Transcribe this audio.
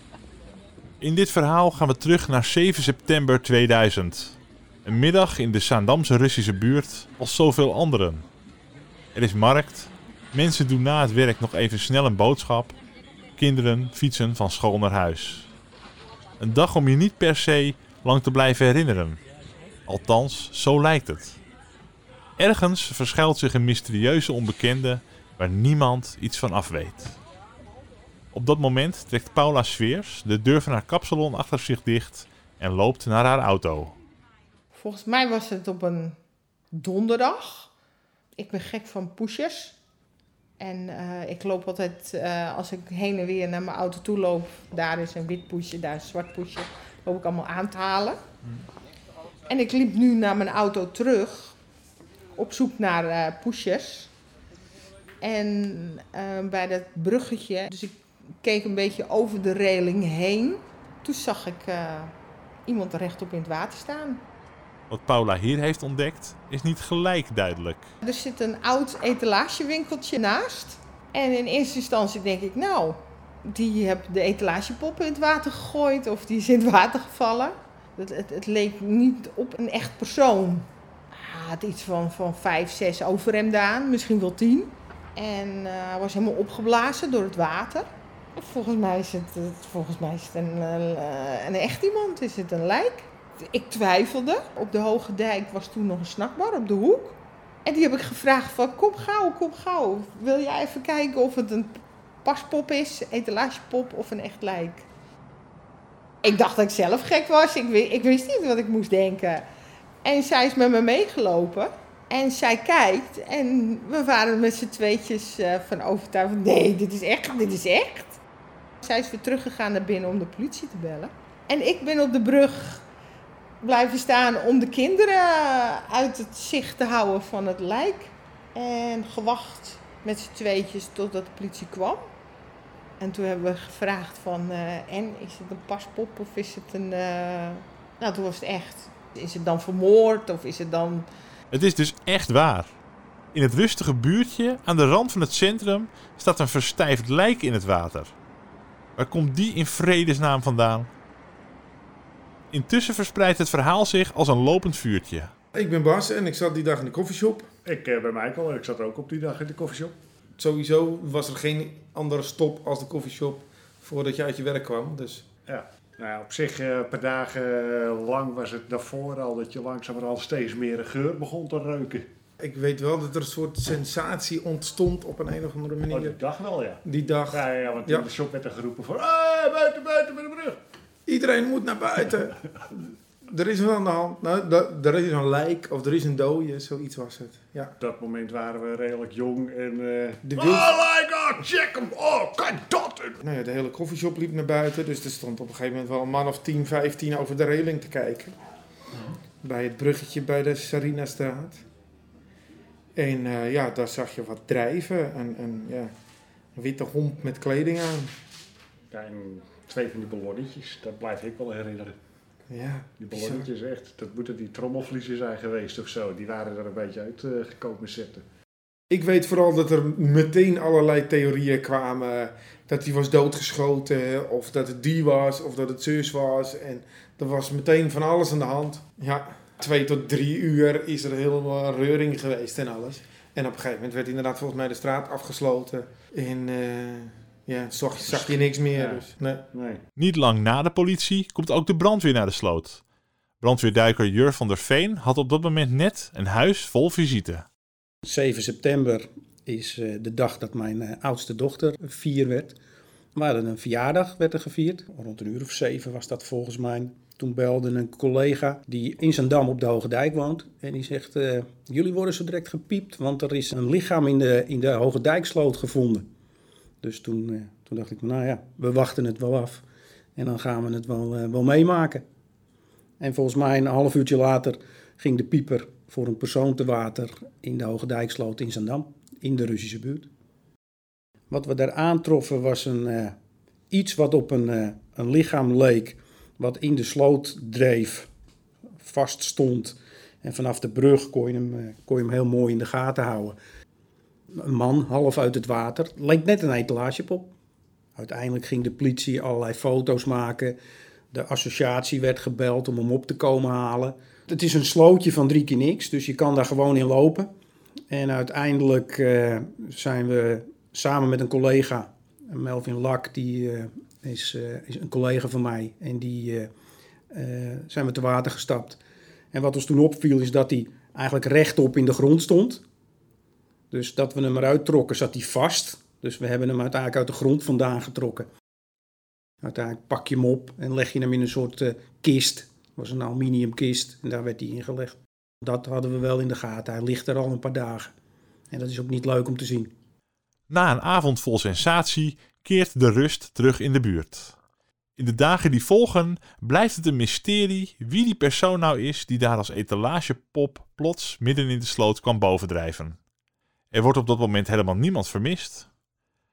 In dit verhaal gaan we terug naar 7 september 2000. Een middag in de Zaandamse Russische buurt als zoveel anderen. Er is markt, mensen doen na het werk nog even snel een boodschap, kinderen fietsen van school naar huis. Een dag om je niet per se lang te blijven herinneren. Althans, zo lijkt het. Ergens verschuilt zich een mysterieuze onbekende waar niemand iets van af weet. Op dat moment trekt Paula Sveers de deur van haar kapsalon achter zich dicht en loopt naar haar auto. Volgens mij was het op een donderdag. Ik ben gek van pushers. En eh, ik loop altijd, eh, als ik heen en weer naar mijn auto toe loop, daar is een wit pusje, daar is een zwart pusje, loop ik allemaal aan te halen. En ik liep nu naar mijn auto terug, op zoek naar eh pushers. En eh, bij dat bruggetje, dus ik keek een beetje over de reling heen. Toen zag ik eh, iemand rechtop in het water staan. Wat Paula hier heeft ontdekt is niet gelijk duidelijk. Er zit een oud etalagewinkeltje naast. En in eerste instantie denk ik, nou, die heeft de etalagepoppen in het water gegooid of die is in het water gevallen. Het, het, het leek niet op een echt persoon. Hij had iets van, van vijf, zes overhemden aan, misschien wel tien. En hij was helemaal opgeblazen door het water. Volgens mij is het, volgens mij is het een, eh, een echt iemand, is het een lijk. Ik twijfelde. Op de Hoge Dijk was toen nog een snackbar op de hoek. En die heb ik gevraagd van kom gauw, kom gauw. Wil jij even kijken of het een paspop is, etalagepop of een echt lijk? Ik dacht dat ik zelf gek was. Ik, ik wist niet wat ik moest denken. En zij is met me meegelopen. En zij kijkt en we waren met z'n tweetjes eh, van overtuigd van nee, dit is echt, dit is echt. Zij is weer teruggegaan naar binnen om de politie te bellen. En ik ben op de brug blijven staan om de kinderen uit het zicht te houden van het lijk. En gewacht met z'n tweetjes totdat de politie kwam. En toen hebben we gevraagd van, eh, en is het een paspop of is het een... eh, Nou, toen was het echt. Is het dan vermoord of is het dan... Het is dus echt waar. In het rustige buurtje aan de rand van het centrum staat een verstijfd lijk in het water. Waar komt die in vredesnaam vandaan? Intussen verspreidt het verhaal zich als een lopend vuurtje. Ik ben Bas en ik zat die dag in de koffieshop. Ik eh, ben Michael en ik zat ook op die dag in de koffieshop. Sowieso was er geen andere stop als de koffieshop voordat je uit je werk kwam. Dus Ja. Nou ja, op zich, eh, per dagen eh, lang was het daarvoor al dat je langzamerhand steeds meer een geur begon te reuken. ik weet wel dat er een soort sensatie ontstond op een, een of andere Oh, manier. die dag wel, ja. Die dag. Ja, ja, want Ja. in de shop werd er geroepen van... "Ah, buiten, buiten met de brug. Iedereen moet naar buiten. er is wat aan de hand. Nou, er is een lijk of er is een dode, zoiets was het. Ja. Op dat moment waren we redelijk jong en... eh De oh, like, oh, check hem! Oh, kijk dat! Nou ja, de hele koffieshop liep naar buiten. Dus er stond op een gegeven moment wel een man of 10, 15 over de reling te kijken. Bij het bruggetje bij de Sarinastraat. En eh, ja, daar zag je wat drijven. En, en ja, een witte hond met kleding aan. Ja, en twee van die ballonnetjes, dat blijf ik wel herinneren. Ja, Die bizar. ballonnetjes echt, dat moeten die trommelvliezen zijn geweest of zo. Die waren er een beetje uitgekomen gekomen zitten. Ik weet vooral dat er meteen allerlei theorieën kwamen. Dat hij was doodgeschoten, of dat het die was, of dat het zus was. En er was meteen van alles aan de hand. Ja, twee tot drie uur is er helemaal reuring geweest en alles. En op een gegeven moment werd inderdaad volgens mij de straat afgesloten. En eh, ja, zag, zag je niks meer. Ja. Dus, nee. Nee. Niet lang na de politie komt ook de brandweer naar de sloot. Brandweerduiker Jur van der Veen had op dat moment net een huis vol visite. 7 september is eh, de dag dat mijn eh, oudste dochter vier werd. We hadden een verjaardag, werd er gevierd. Rond een uur of zeven was dat volgens mij. Toen belde een collega die in Zandam op de Hoge Dijk woont. En die zegt, eh, jullie worden zo direct gepiept, want er is een lichaam in de, in de Hoge Dijksloot gevonden. Dus toen, eh, toen dacht ik, nou ja, we wachten het wel af. En dan gaan we het wel, eh, wel meemaken. En volgens mij een half uurtje later ging de pieper voor een persoon te water in de Hoge Dijksloot in Zandam, in de Russische buurt. Wat we daar aantroffen was een, eh, iets wat op een, een lichaam leek, wat in de sloot dreef, vast stond. En vanaf de brug kon je hem, kon je hem heel mooi in de gaten houden. Een man half uit het water. Leek net een etalagepop. Uiteindelijk ging de politie allerlei foto's maken. De associatie werd gebeld om hem op te komen halen. Het is een slootje van drie keer niks, dus je kan daar gewoon in lopen. En uiteindelijk uh, zijn we samen met een collega, Melvin Lak, die uh, is, uh, is, een collega van mij. En die zijn we te water gestapt. En wat ons toen opviel is dat hij eigenlijk rechtop in de grond stond. Dus dat we hem eruit trokken, zat hij vast. Dus we hebben hem uiteindelijk uit de grond vandaan getrokken. Uiteindelijk pak je hem op en leg je hem in een soort uh, kist. Het was een aluminiumkist en daar werd hij ingelegd. Dat hadden we wel in de gaten. Hij ligt er al een paar dagen. En dat is ook niet leuk om te zien. Na een avond vol sensatie keert de rust terug in de buurt. In de dagen die volgen blijft het een mysterie wie die persoon nou is die daar als etalagepop plots midden in de sloot kwam bovendrijven. Er wordt op dat moment helemaal niemand vermist.